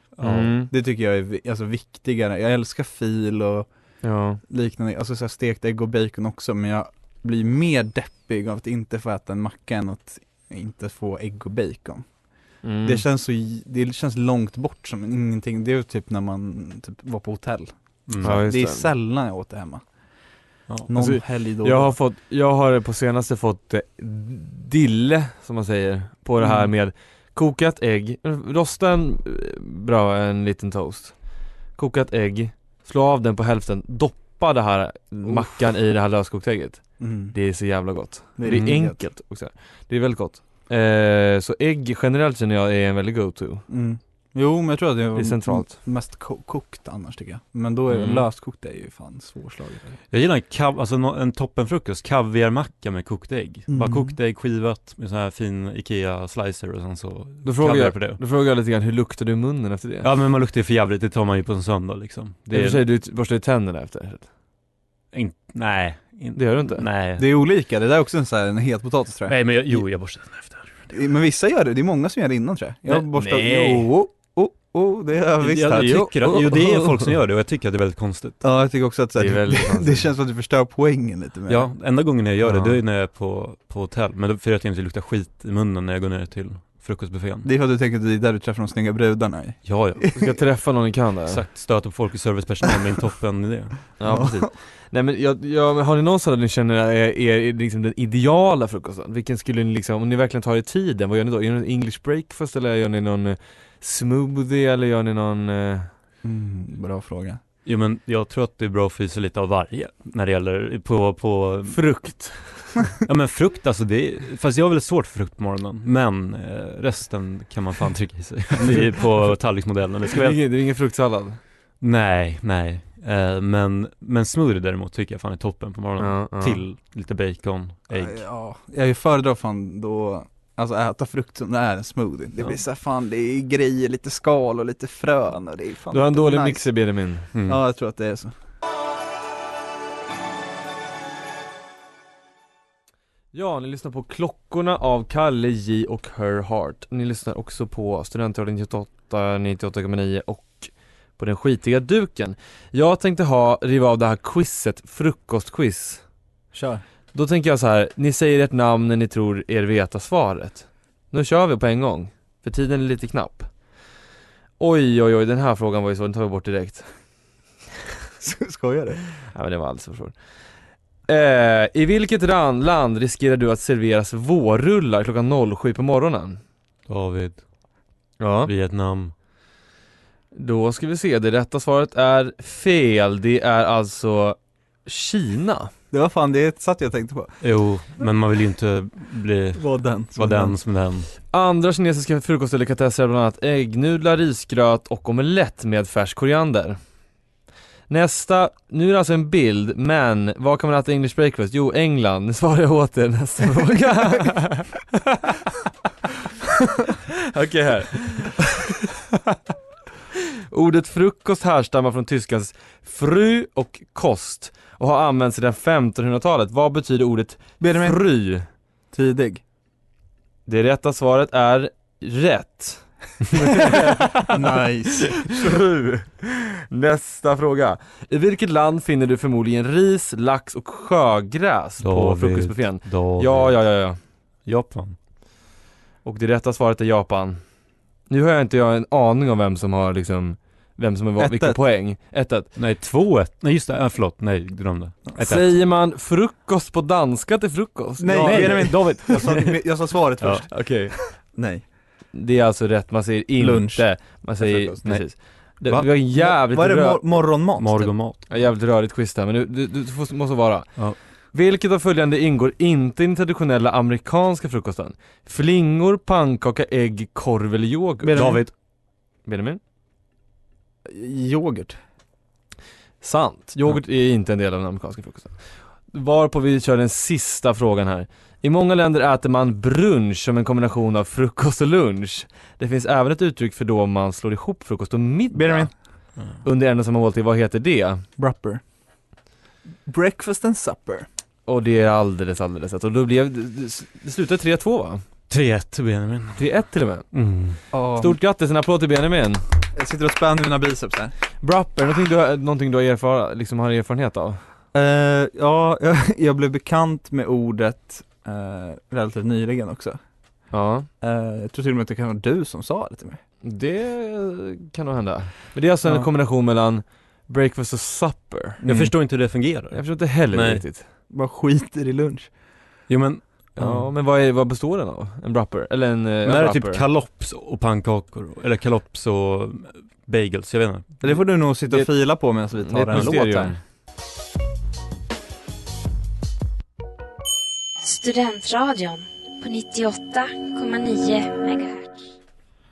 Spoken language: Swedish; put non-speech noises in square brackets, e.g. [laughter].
Mm. Det tycker jag är vi- alltså, viktigare, jag älskar fil och Ja, liknande, alltså så här, stekt ägg och bacon också men jag blir mer deppig av att inte få äta en macka än att inte få ägg och bacon. mm. Det känns så, j- det känns långt bort som ingenting, det är ju typ när man typ var på hotell Mm. Ja, just Det är det. sällan jag åt det hemma Ja. Någon Alltså, helg då Jag har fått, jag har på senaste fått eh, dille, som man säger, på det här Mm. med kokat ägg, rosta en eh, bra, en liten toast Kokat ägg, slå av den på hälften, doppa det här mackan i det här löskokt ägget mm. Det är så jävla gott Det Det är är, riktigt gött. enkelt också, det är väldigt gott eh, Så ägg generellt känner jag är en väldigt go-to Mm. Jo men jag tror att det Det är centralt. m- mest ko- kokt annars tycker jag Men då är Mm. löskokt är ju fan svårslaget Jag gillar en, kav, alltså no- en toppenfrukost, kaviarmacka med kokt ägg. Mm. Bara kokt ägg skivat med sån här fin IKEA-slicer och sen så Då frågar kaviar jag- på det. Då frågar jag lite grann, hur luktar du i munnen efter det? Ja men man luktar ju för jävligt, det tar man ju på en söndag liksom. det är... I och för sig, du borstar ju tänderna efter in, nej. In, Det gör du inte? Nej. Det är olika, det där är också en, så här, en het potatis tror jag nej men jag, jo jag borstar den efter. Men vissa gör det, det är många som gör det innan tror jag Jag Nej. borstar, Nej. jo, oh, oh, det gör jag visst jag, här. jag tycker att, jo det är folk som gör det och jag tycker att det är väldigt konstigt. Ja jag tycker också att så här, Det är väldigt [laughs] det, det konstigt. känns som att du förstör poängen lite mer Ja, enda gången jag gör det, Ja. det är när jag är på, på hotell. Men då för att jag inte luktar skit i munnen när jag går ner till frukostbuffén. Det är för att du tänker att det är där du träffar de snygga brudarna ju. Ja, ja. Du ska träffa någon i Kanada? Exakt, stöter på folk i servicepersonal [laughs] med en toppen idé. Ja precis. Nej men jag, jag, men har ni någon sån där ni känner är, är liksom den ideala frukosten? Vilken skulle ni liksom, om ni verkligen tar er tiden, vad gör ni då? Gör ni en English breakfast eller gör ni någon eh, smoothie eller gör ni någon eh, Mm, bra fråga Jo men jag tror att det är bra att få i sig lite av varje när det gäller på, på frukt? [laughs] Ja men frukt alltså det är, fast jag har väldigt svårt för frukt på morgonen Men eh, resten kan man fan trycka [laughs] i sig Det är på tallriksmodellen, det ska Det är väl ingen, det är ingen fruktsallad? Nej, nej eh, men, men smoothie däremot tycker jag fan är toppen på morgonen Ja, ja. Till lite bacon, ägg Ja, jag föredrar fan då, alltså äta frukt som det är en smoothie Det Ja. blir så här, fan det är grejer, lite skal och lite frön och det är fan Du har en inte dålig nice. mixer Benjamin. mm. Ja jag tror att det är så Ja, ni lyssnar på Klockorna av Kalle J och Her Heart. Ni lyssnar också på Studentradion 98, 98,9 och på den skitiga duken. Jag tänkte ha, riva av det här quizet, frukostquiz. Kör Då tänker jag så här, ni säger ert namn när ni tror er veta svaret. Nu kör vi på en gång, för tiden är lite knapp. Oj, oj, oj, den här frågan var ju så, den tar vi [laughs] bort direkt. Skojar du? Ja men det var alls för svårt. Eh, I vilket ran- land riskerar du att serveras vårrullar klockan 07 på morgonen? David, Ja. Vietnam Då ska vi se, det rätta svaret är fel. Det är alltså Kina. Det var fan det satt jag tänkte på Jo, men man vill ju inte bli, Var den vara den som den Andra kinesiska frukostdelikatesser är bland annat äggnudlar, risgröt och omelett med färsk koriander. Nästa, nu är det alltså en bild, men vad kan man äta i English breakfast? Jo, England. Nu svarar jag åt er [laughs] nästa fråga. Okej, här. Ordet frukost härstammar från tyskans fru och kost och har använts sedan 1500-talet. Vad betyder ordet Benjamin, fry? tidig Det rätta svaret är [laughs] rätt. Nice Sju. Nästa fråga. I vilket land finner du förmodligen ris, lax och sjögräs på David. frukostbuffén? David, Ja, ja, ja, ja. Japan Och det rätta svaret är Japan. Nu har jag inte jag en aning om vem som har liksom, vem som är vad, Ett, vilka ett. poäng. 1-1. Nej, 2-1, nej just det, äh, förlåt, nej du glömde Ett, ett. Säger man frukost på danska till frukost? Nej, Ja, Benjamin. David jag sa, jag sa svaret [laughs] Ja. först Okej. Nej Det är alltså rätt, man säger inte. Lunch. Man säger, Frukost. Nej. precis. Det, Va? det var en jävligt Vad är det, rö- mor- morgonmat? typ? Morgonmat Ja, jävligt rörigt quiz där, men du, du, du får, måste vara. Ja. Vilket av följande ingår inte i den traditionella amerikanska frukosten? Flingor, pannkaka, ägg, korv eller yoghurt? Benjamin. David. Benjamin? Yoghurt Sant. Yoghurt är inte en del av den amerikanska frukosten. Varpå vi kör den sista frågan här. I många länder äter man brunch som en kombination av frukost och lunch. Det finns även ett uttryck för då man slår ihop frukost och middag. Mm. Benjamin. Under en och samma måltid, vad heter det? Brupper Breakfast and supper Och det är alldeles, alldeles rätt. Och då blev det, det- det slutade 3-2 va? 3-1 Benjamin 3-1 till och med. mm. Stort grattis, en applåd till Benjamin. Jag sitter och spänner mina biceps här Brapper, någonting du, har- någonting du har, erfara, liksom har erfarenhet av? Eh, ja, jag, [laughs] jag blev bekant med ordet eh, relativt nyligen också. Ja, Eh, jag tror till och med att det kan vara du som sa det till mig. det kan nog hända. Men det är alltså Ja. en kombination mellan breakfast och supper. Jag förstår inte hur det fungerar. Jag förstår inte heller Mm. Nej. riktigt. Bara skiter i lunch. Jo men, Ja, Ja. men vad, är, vad består den av? En wrapper? Eller en... eh, men det här är wrapper? typ kalops och pannkakor, eller kalops och bagels, jag vet inte. Det får du nog sitta och Det- fila på medan vi Det är tar ett en låt mysterium. här. Studentradion på 98,9 MHz.